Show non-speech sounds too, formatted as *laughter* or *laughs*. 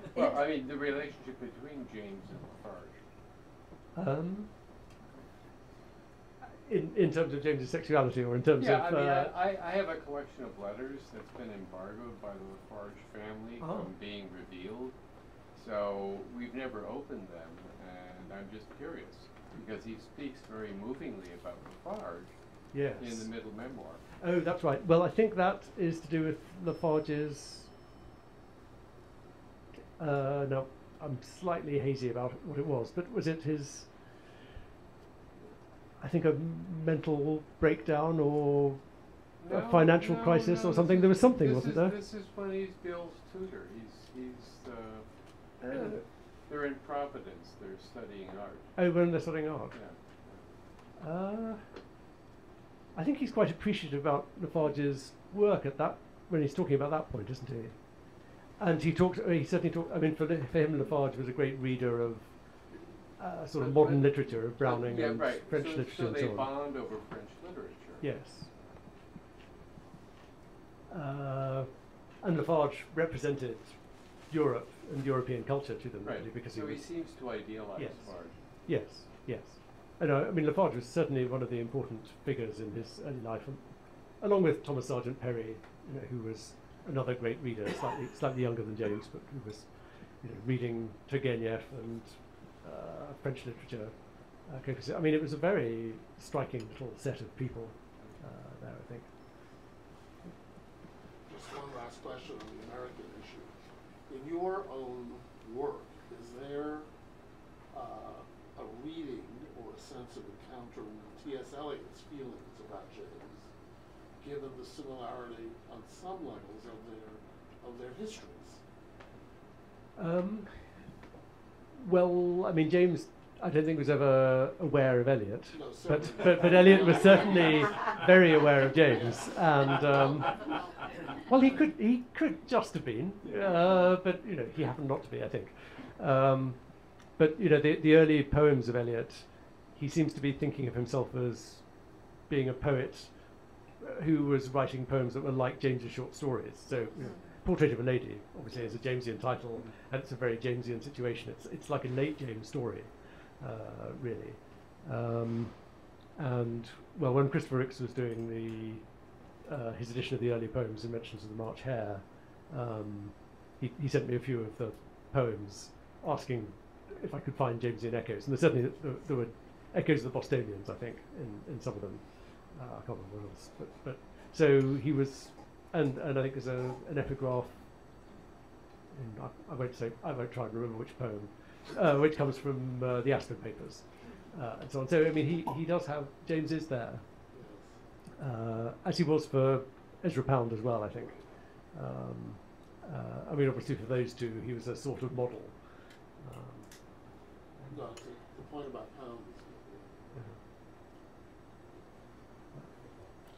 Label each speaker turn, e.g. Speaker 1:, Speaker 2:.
Speaker 1: Well, I mean, the relationship between James and Lafarge.
Speaker 2: Um, in, in terms of James's sexuality or in terms
Speaker 1: Yeah, I
Speaker 2: of.
Speaker 1: mean,
Speaker 2: uh,
Speaker 1: I, I, I have a collection of letters that's been embargoed by the Lafarge family
Speaker 2: Oh.
Speaker 1: from being revealed. So we've never opened them, and I'm just curious, because he speaks very movingly about Lafarge
Speaker 2: Yes.
Speaker 1: in the middle memoir.
Speaker 2: Oh, that's right. Well, I think that is to do with Lafarge's. Uh, no, I'm slightly hazy about what it was, but was it his? I think a mental breakdown or a financial
Speaker 1: no,
Speaker 2: crisis
Speaker 1: no,
Speaker 2: or something. There was something, wasn't
Speaker 1: is-
Speaker 2: there?
Speaker 1: This is when he's Bill's tutor. He's, he's, uh,
Speaker 2: Uh,
Speaker 1: they're in Providence, they're studying art.
Speaker 2: oh, when they're studying art.
Speaker 1: Yeah.
Speaker 2: Uh, I think he's quite appreciative about Lafarge's work at that when he's talking about that point, isn't he? And he talked. He certainly talked. I mean, for, for him, Lafarge was a great reader of uh, sort of
Speaker 1: But-
Speaker 2: modern
Speaker 1: but-
Speaker 2: literature, of Browning
Speaker 1: yeah,
Speaker 2: and
Speaker 1: right.
Speaker 2: French
Speaker 1: so,
Speaker 2: literature
Speaker 1: so
Speaker 2: and
Speaker 1: they
Speaker 2: so on.
Speaker 1: bond over French literature.
Speaker 2: Yes. Uh, and Lafarge represented Europe and European culture to them,
Speaker 1: Right.
Speaker 2: really, because
Speaker 1: so
Speaker 2: he
Speaker 1: he seems to idealize
Speaker 2: Yes.
Speaker 1: Farge.
Speaker 2: Yes, yes. And uh, I mean, Lafarge was certainly one of the important figures in his early life, and, along with Thomas Sargent Perry, you know, who was another great reader, slightly slightly younger than James, but who was, you know, reading Turgenev and uh, French literature. Uh, I mean, it was a very striking little set of people uh, there, I think.
Speaker 3: Just one last question on the American issue. In your own work, is there uh, a reading or a sense of encounter with T.S. Eliot's feelings about James, given the similarity on some levels of their of their histories?
Speaker 2: Um, well, I mean, James, I don't think was ever aware of Eliot,
Speaker 3: No,
Speaker 2: but, but but Eliot was certainly very aware of James, and um, *laughs* well, he could he could just have been, uh, but you know, he happened not to be, I think. Um, but you know, the the early poems of Eliot, he seems to be thinking of himself as being a poet who was writing poems that were like James's short stories. So, you know, Portrait of a Lady obviously is a Jamesian title, and it's a very Jamesian situation. It's it's like a late James story, uh, really. Um, and well, when Christopher Ricks was doing the uh, his edition of the early poems and mentions of the March Hare, um, he, he sent me a few of the poems, asking if I could find Jamesian echoes, and there certainly there, there were echoes of the Bostonians, I think, in, in some of them. Uh, I can't remember what else, but but so he was, and and I think there's a, an epigraph. I, I won't say I won't try and remember which poem, uh, which comes from uh, the Aspern Papers, uh, and so on. So I mean, he he does have James is there. Uh, as he was for Ezra Pound as well, I think. Um, uh, I mean, obviously for those two, he was a sort of model. Um,
Speaker 3: No, the, the point about Pound is